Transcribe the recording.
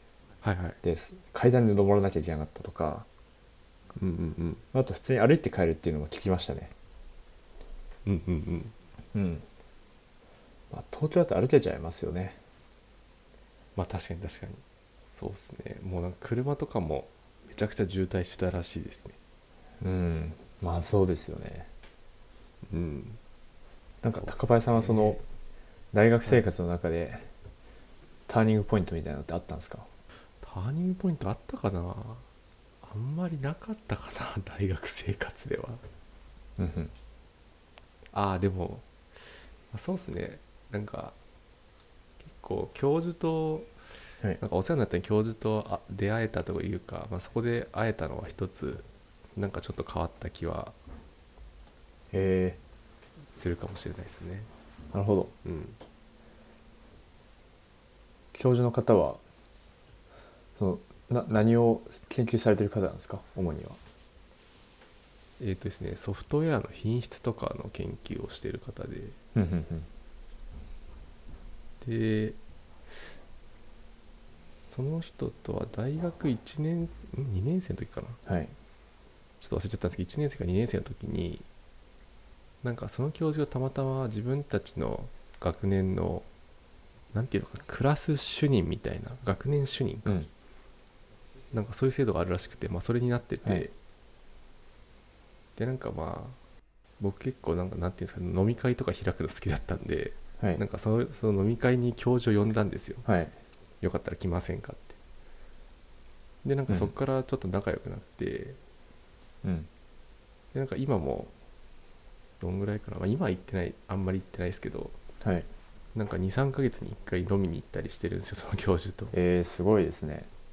ーはいはいです階段で登らなきゃいけなかったとかうんうんあと普通に歩いて帰るっていうのも聞きましたねうんうんうんうん、まあ、東京だと歩けちゃいますよねまあ確かに確かにそうですねもうなんか車とかもめちゃくちゃ渋滞してたらしいですねうんまあそうですよねうんなんか高林さんはその大学生活の中でターニングポイントみたいなのってあったんですかターニングポイントあったかなあんまりなかったかな 大学生活ではうんうんああでもまあそうですねなんか結構教授とはいなんかお世話になった教授とあ出会えたというか、まあ、そこで会えたのは一つなんかちょっと変わった気はえするかもしれないですねー、なるほどうん教授の方はそのな何を研究されてる方なんですか主にはえっ、とですねソフトウェアの品質とかの研究をしている方でうんうんうんでその人とは大学1年ん2年生の時かなはいちょっと忘れちゃったんですけど1年生か2年生の時になんかその教授がたまたま自分たちの学年のなんていうのかなクラス主任みたいな学年主任か、うんなんかそういう制度があるらしくて、まあ、それになってて、はいでなんかまあ僕結構なんかなんていうんですかね飲み会とか開くの好きだったんではいなんかそのその飲み会に教授を呼んだんですよはいよかったら来ませんかってでなんかそこからちょっと仲良くなって、うんでなんか今もどんぐらいかな、まあ、今は行ってないあんまり行ってないですけどはいなんか23ヶ月に1回飲みに行ったりしてるんですよその教授とえー、すごいですね